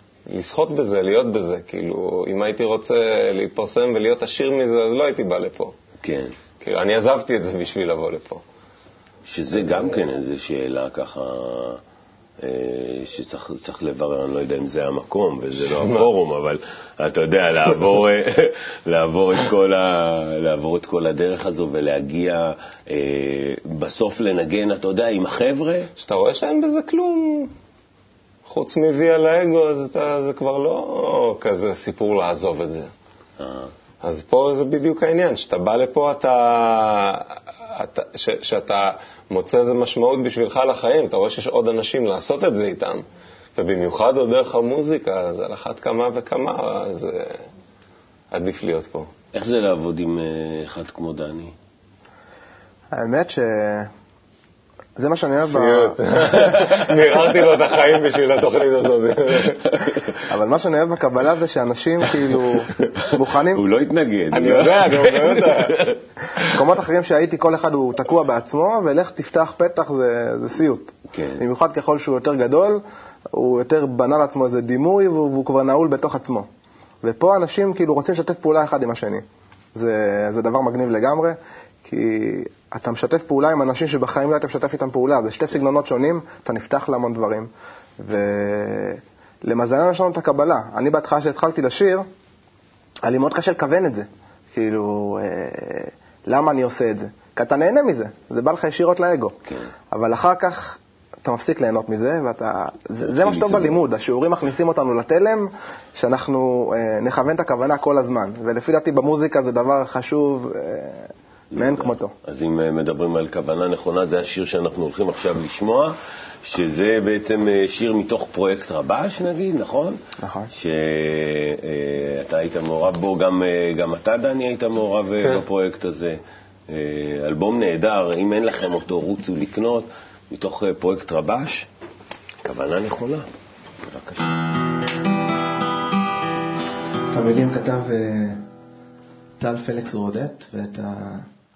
לסחוט בזה, להיות בזה, כאילו, אם הייתי רוצה להתפרסם ולהיות עשיר מזה, אז לא הייתי בא לפה. כן. כאילו, אני עזבתי את זה בשביל לבוא לפה. שזה גם כן איזו שאלה ככה, אה, שצריך צריך לברר, אני לא יודע אם זה המקום וזה לא הפורום, אבל אתה יודע, לעבור, אה, לעבור, את כל ה, לעבור את כל הדרך הזו ולהגיע אה, בסוף לנגן, אתה יודע, עם החבר'ה, כשאתה רואה שאין בזה כלום, חוץ מוי על האגו, אז אתה, זה כבר לא כזה סיפור לעזוב את זה. אז פה זה בדיוק העניין, שאתה בא לפה, אתה, אתה, ש, שאתה מוצא איזה משמעות בשבילך לחיים, אתה רואה שיש עוד אנשים לעשות את זה איתם, ובמיוחד עוד דרך המוזיקה, אז על אחת כמה וכמה, אז אה, עדיף להיות פה. איך זה לעבוד עם אה, אחד כמו דני? האמת ש... זה מה שאני אוהב. סיוט. מיררתי לו את החיים בשביל התוכנית הזאת. אבל מה שאני אוהב בקבלה זה שאנשים כאילו מוכנים... הוא לא התנגד. אני יודע, אני אומר את זה. במקומות אחרים שהייתי, כל אחד הוא תקוע בעצמו, ולך תפתח פתח זה, זה סיוט. כן. במיוחד ככל שהוא יותר גדול, הוא יותר בנה לעצמו איזה דימוי, והוא, והוא כבר נעול בתוך עצמו. ופה אנשים כאילו רוצים לשתף פעולה אחד עם השני. זה, זה דבר מגניב לגמרי, כי אתה משתף פעולה עם אנשים שבחיים לא היית משתף איתם פעולה. זה שתי סגנונות שונים, אתה נפתח להמון דברים. ולמזלנו יש לנו את הקבלה. אני בהתחלה כשהתחלתי לשיר, היה לי מאוד קשה לכוון את זה. כאילו, אה, למה אני עושה את זה? כי אתה נהנה מזה, זה בא לך ישירות לאגו. כן. אבל אחר כך אתה מפסיק ליהנות מזה, ואתה... זה, זה מה שטוב בלימוד, השיעורים מכניסים אותנו לתלם, שאנחנו אה, נכוון את הכוונה כל הזמן. ולפי דעתי במוזיקה זה דבר חשוב אה, מאין כמותו. אז אם אה, מדברים על כוונה נכונה, זה השיר שאנחנו הולכים עכשיו לשמוע, שזה בעצם אה, שיר מתוך פרויקט רבש, נגיד, נכון? נכון. שאתה היית מעורב בו, גם, אה, גם אתה, דני, היית מעורב אה, כן. בפרויקט הזה. אה, אלבום נהדר, אם אין לכם אותו, רוצו לקנות, מתוך אה, פרויקט רבש, כוונה נכונה. בבקשה. את המילים כתב אה, טל פליקס רודט, ואת ה-